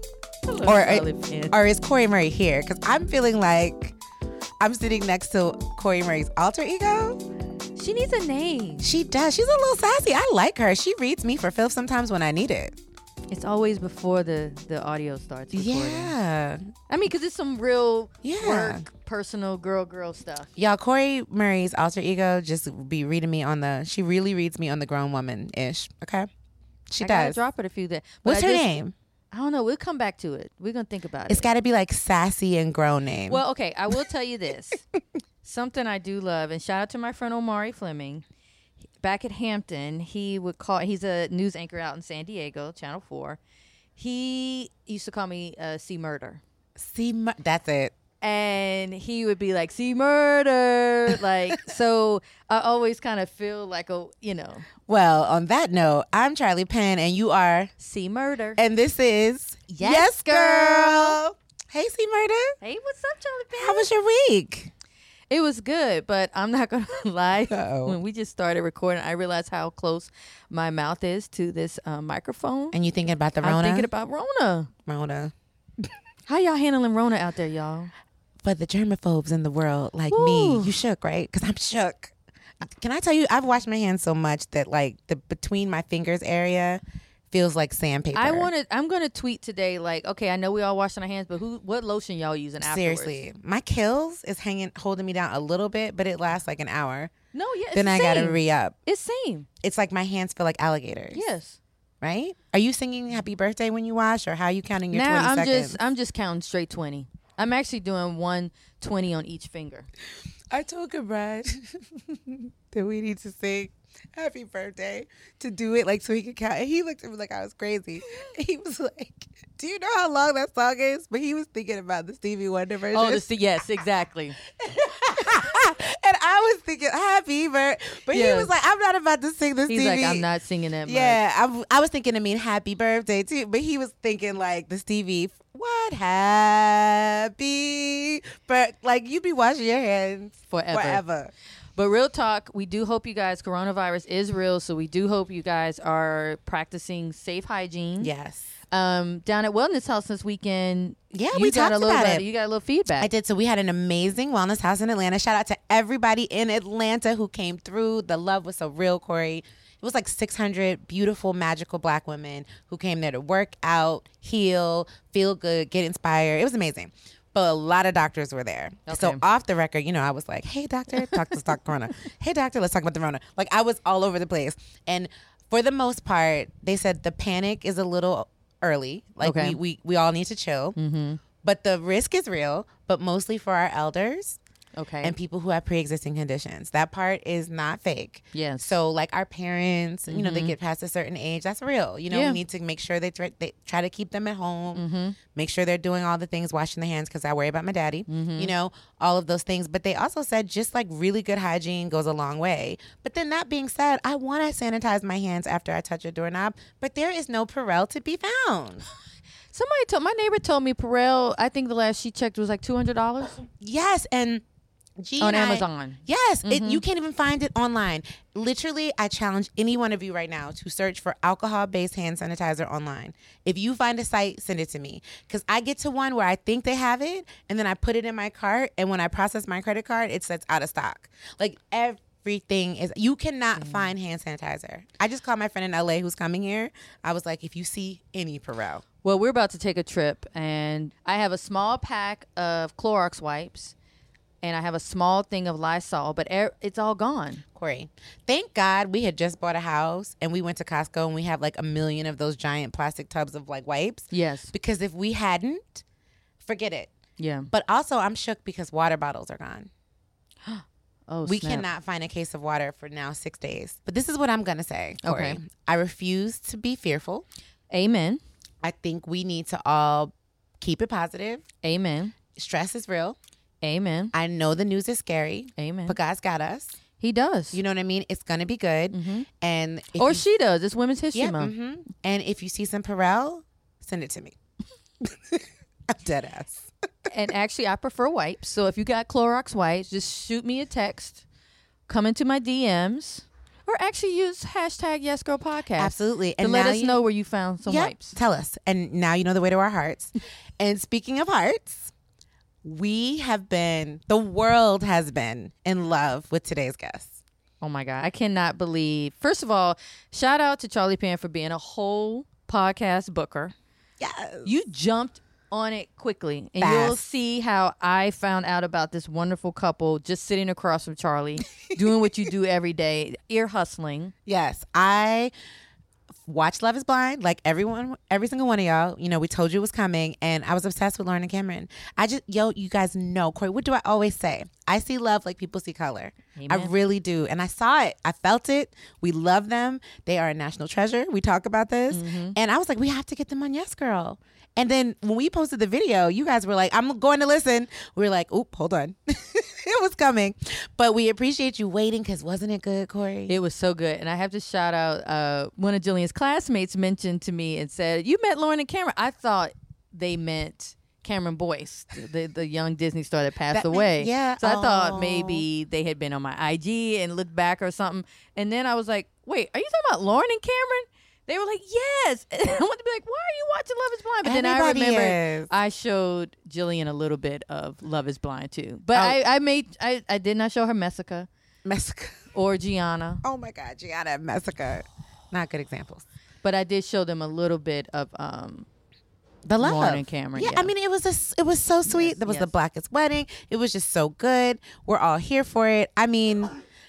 Or- uh, Or is Corey Murray here? Because I'm feeling like I'm sitting next to Corey Murray's alter ego. she needs a name. She does. She's a little sassy. I like her. She reads me for filth sometimes when I need it. It's always before the the audio starts. Recording. Yeah. I mean, because it's some real Yeah. work, personal girl, girl stuff. Y'all, Corey Murray's alter ego just be reading me on the. She really reads me on the grown woman ish. Okay, she I gotta does. drop it a few days. What's her name? I don't know. We'll come back to it. We're gonna think about It's it. got to be like sassy and grown name. Well, okay, I will tell you this. Something I do love, and shout out to my friend Omari Fleming. Back at Hampton, he would call. He's a news anchor out in San Diego, Channel Four. He used to call me uh, "C Murder," see, mu- that's it. and he would be like "C Murder," like so. I always kind of feel like a you know Well, on that note, I'm Charlie Penn, and you are, "C Murder." and this is Yes, Girl. Hey, C Murder, hey, what's up, Charlie? Pants? how was your week? It was good, but I'm not gonna lie. Uh-oh. When we just started recording, I realized how close my mouth is to this uh, microphone. And you thinking about the Rona? I'm thinking about Rona. Rona. How y'all handling Rona out there, y'all? for the germaphobes in the world like Ooh. me, you shook, right? Because I'm shook. Can I tell you, I've washed my hands so much that like the between my fingers area feels like sandpaper. I want to. I'm gonna tweet today. Like, okay, I know we all washing our hands, but who? What lotion y'all using? Afterwards? seriously, my kills is hanging, holding me down a little bit, but it lasts like an hour. No, yeah. It's then the I gotta same. re up. It's same. It's like my hands feel like alligators. Yes. Right? Are you singing Happy Birthday when you wash, or how are you counting your 20 now I'm seconds? just. I'm just counting straight twenty. I'm actually doing one twenty on each finger. I told Brad that we need to sing happy birthday to do it like so he could count. And he looked at me like I was crazy. And he was like, Do you know how long that song is? But he was thinking about the Stevie Wonder version. Oh, the, yes, exactly. and I was thinking, Happy birthday. But Yes. he was like, I'm not about to sing this He's Stevie. like, I'm not singing that much. Yeah, I, I was thinking to mean happy birthday too, but he was thinking like the Stevie, what happy, but like you be washing your hands Forever. forever. But real talk, we do hope you guys. Coronavirus is real, so we do hope you guys are practicing safe hygiene. Yes. um, down at Wellness House this weekend. Yeah, you we got talked a little about better- it. You got a little feedback. I did. So we had an amazing wellness house in Atlanta. Shout out to everybody in Atlanta who came through. The love was so real, Corey. It was like 600 beautiful, magical black women who came there to work out, heal, feel good, get inspired. It was amazing. But a lot of doctors were there. So Okay. off the record, you know, I was like, hey, doctor, talk, let's talk Corona. Hey, doctor, let's talk about the Rona. Like, I was all over the place. And for the most part, they said the panic is a little early. Like, Okay. Mm-hmm. we, we, we all need to chill. But the risk is real, but mostly for our elders okay. and people who have pre-existing conditions. That part is not fake. Yes. Mm-hmm. So like our parents, you know, they get past a certain age. That's real. You know, Yeah. Mm-hmm. we need to make sure they try, they try to keep them at home. Make sure they're doing all the things, washing their hands because I worry about my daddy. Mm-hmm. You know, all of those things. But they also said just like really good hygiene goes a long way. But then that being said, I want to sanitize my hands after I touch a doorknob, but there is no Perel to be found. Somebody told my neighbor told me Perel. I think the last she checked was like two hundred dollars Yes, and G on and I- Amazon. Mm-hmm. Yes, it, you can't even find it online. Literally, I challenge any one of you right now to search for alcohol based hand sanitizer online. If you find a site, send it to me. Because I get to one where I think they have it, and then I put it in my cart, and when I process my credit card, it says out of stock. Like everything is, you cannot Mm. find hand sanitizer. I just called my friend in LA who's coming here. I was like, if you see any Perel, Well, we're about to take a trip, and I have a small pack of Clorox wipes, and I have a small thing of Lysol, but er- it's all gone. Corey, thank God we had just bought a house and we went to Costco and we have like a million of those giant plastic tubs of like wipes. Yes. Because if we hadn't, forget it. Yeah. But also, I'm shook because water bottles are gone. Oh, we snap. cannot find a case of water for now six days. But this is what I'm going to say. Corey. Okay. I refuse to be fearful. Amen. I think we need to all keep it positive. Amen. Stress is real. Amen. I know the news is scary, Amen. but God's got us. he does. You know what I mean? It's going to be good. And if Mm-hmm. or you- she does. It's Women's History yeah, Month. mhm. And if you see some Perel, send it to me. I'm dead ass. and actually I prefer wipes. So if you got Clorox wipes, just shoot me a text. Come into my DMs. Or actually use hashtag Yes Girl Podcast. Absolutely. To And let now us you- know where you found some Yep, wipes. Tell us. And now you know the way to our hearts. and speaking of hearts, we have been, the world has been in love with today's guest. Oh my God. I cannot believe. First of all, shout out to Charlie Pan for being a whole podcast booker. Yes. You jumped on it quickly, and you'll Fast. see how I found out about this wonderful couple just sitting across from Charlie, doing what you do every day, ear hustling. Yes. I watched Love is Blind, like everyone, every single one of y'all. You know, we told you it was coming, and I was obsessed with Lauren and Cameron. I just, yo, you guys know, Corey, what do I always say? I see love like people see color. I Amen. really do. And I saw it. I felt it. We love them. They are a national treasure. We talk about this. Mm-hmm. And I was like, we have to get them on Yes Girl. And then when we posted the video, you guys were like, I'm going to listen. We were like, oop, hold on. it was coming. But we appreciate you waiting because wasn't it good, Corey? It was so good. And I have to shout out uh, one of Jillian's classmates mentioned to me and said, You met Lauren and Cameron. I thought they meant Cameron Boyce, the, the young Disney star that passed That- away. yeah. So I Oh. thought maybe they had been on my IG and looked back or something. And then I was like, Wait, are you talking about Lauren and Cameron? They were like, Yes. And I wanted to be like, Why are you watching Love is Blind? But Everybody then I remembered. is. I showed Jillian a little bit of Love is Blind too. But Oh. I, I made I, I did not show her Messica Messica. or Gianna. Oh my God, Gianna and Messica. Not good examples. But I did show them a little bit of um The love. Lauren and Cameron. yeah, I mean, it was a, s- it was so sweet. Yes, there was the yes. blackest wedding. It was just so good. We're all here for it. I mean,